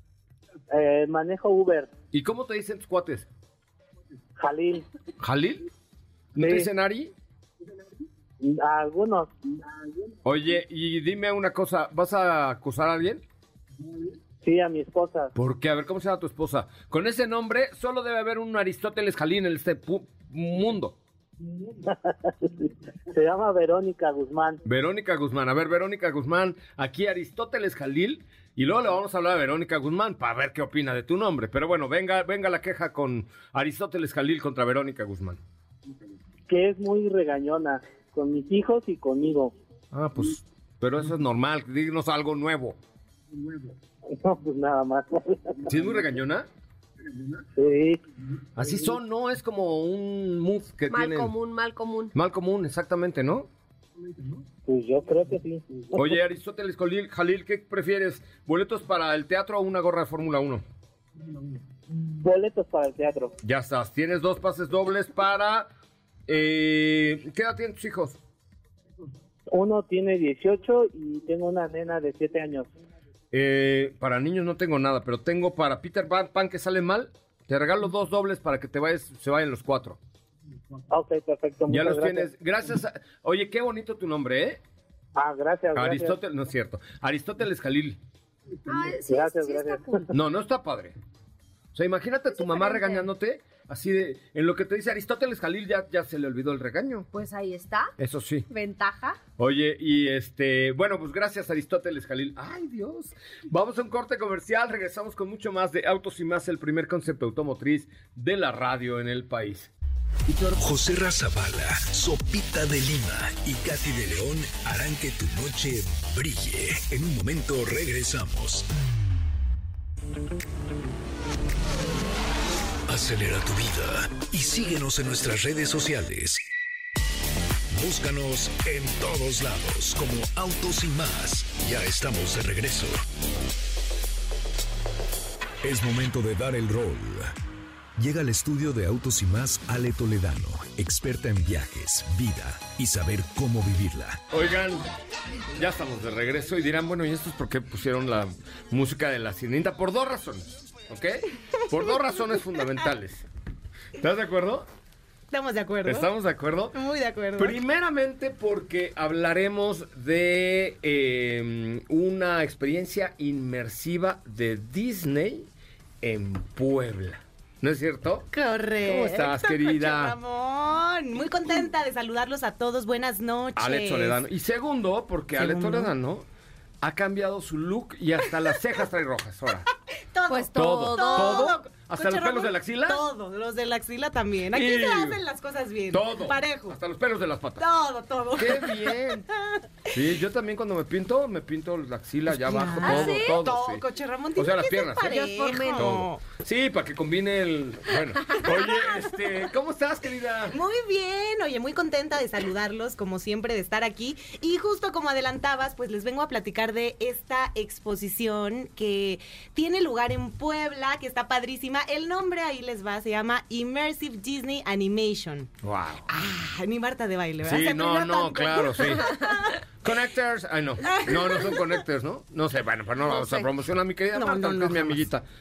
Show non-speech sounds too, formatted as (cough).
Eh, manejo Uber. ¿Y cómo te dicen tus cuates? Jalil. ¿Jalil? ¿No te Sí. dicen Ari? Algunos. Oye, y dime una cosa, ¿vas a acusar a alguien? Sí, a mi esposa. Porque, a ver, ¿cómo se llama tu esposa? Con ese nombre solo debe haber un Aristóteles Jalil en este pu- mundo. Se llama Verónica Guzmán. Verónica Guzmán, a ver, Verónica Guzmán, aquí Aristóteles Jalil, y luego le vamos a hablar a Verónica Guzmán para ver qué opina de tu nombre. Pero bueno, venga, venga la queja con Aristóteles Jalil contra Verónica Guzmán. que es muy regañona con mis hijos y conmigo. (laughs) Ah, pues, pero eso es normal, dinos algo nuevo. No, pues nada más. ¿Sí es muy regañona? Sí, Así son, ¿no? Es como un move que mal tienen. común, mal común. Mal común, exactamente, ¿no? pues yo creo que sí. Oye, Aristóteles Colil- Jalil, ¿qué prefieres? ¿Boletos para el teatro o una gorra de Fórmula 1? Boletos para el teatro. Ya estás, tienes dos pases dobles para... eh, ¿Qué edad tienen tus hijos? Uno tiene 18 y tengo una nena de 7 años. Eh, para niños no tengo nada, pero tengo para Peter Pan, Pan que sale mal Te regalo dos dobles para que te vayas, se vayan los cuatro. Ah, Ok, perfecto. Ya muchas los gracias. tienes. Gracias. a- Oye, qué bonito tu nombre, ¿eh? Ah, gracias. gracias. Aristóteles, no es cierto. Aristóteles Jalil. Ah, sí, Gracias, sí está gracias. cool. No, no está padre. O sea, imagínate tu mamá diferente. regañándote, así de, en lo que te dice Aristóteles Jalil ya, ya se le olvidó el regaño. Pues ahí está. Eso sí. Ventaja. Oye, y este, bueno, pues gracias Aristóteles Jalil. Ay, Dios. Vamos a un corte comercial, regresamos con mucho más de Autos y más, el primer concepto automotriz de la radio en el país. José Razabala, Sopita de Lima y Katy de León harán que tu noche brille. En un momento regresamos. Acelera tu vida y síguenos en nuestras redes sociales. Búscanos en todos lados como Autos y más. Ya estamos de regreso. Es momento de dar el rol. Llega al estudio de Autos y Más Ale Toledano, experta en viajes, vida y saber cómo vivirla. Oigan, ya estamos de regreso y dirán, bueno, ¿y esto es por qué pusieron la música de la sirenita? Por dos razones, ¿ok? Por dos razones fundamentales. ¿Estás de acuerdo? Estamos de acuerdo. ¿Estamos de acuerdo? Muy de acuerdo. Primeramente porque hablaremos de eh, una experiencia inmersiva de Disney en Puebla. ¿No es cierto? Correcto. ¿Cómo estás, Coche querida? Ramón. Muy contenta de saludarlos a todos. Buenas noches. Alex Toledano. Y segundo, porque Alex Segundo. Toledano ha cambiado su look y hasta las cejas trae rojas ahora. (laughs) Todo. Pues Todo, todo. todo. ¿Hasta Coche los pelos Ramón, de la axila? Todo, los de la axila también. Aquí Y- se hacen las cosas bien. Todo. Parejo. Hasta los pelos de las patas. Todo, todo. ¡Qué (laughs) bien! Sí, yo también cuando me pinto, me pinto la axila allá abajo, claro. todo, ¿Ah, sí? todo. Todo, sí. coche Ramón. O tiene sea, las que ser piernas. ¿eh? Yo por menos. parejo. Todo. Sí, para que combine el. (laughs) Bueno. Oye, este, ¿cómo estás, querida? Muy bien, oye, muy contenta de saludarlos, como siempre, de estar aquí. Y justo como adelantabas, pues les vengo a platicar de esta exposición que tiene lugar en Puebla, que está padrísima. El nombre ahí les va, se llama Immersive Disney Animation. Wow. Ah, mi Marta de baile, ¿verdad? Sí, Se no, aprendió no, tanto. claro, (laughs) sí. Connectors, ay no, no, no son connectors, ¿no? No sé, bueno, pero no, vamos a sé. promocionar a mi querida No, Marta, no, que no, es mi jamás. amiguita.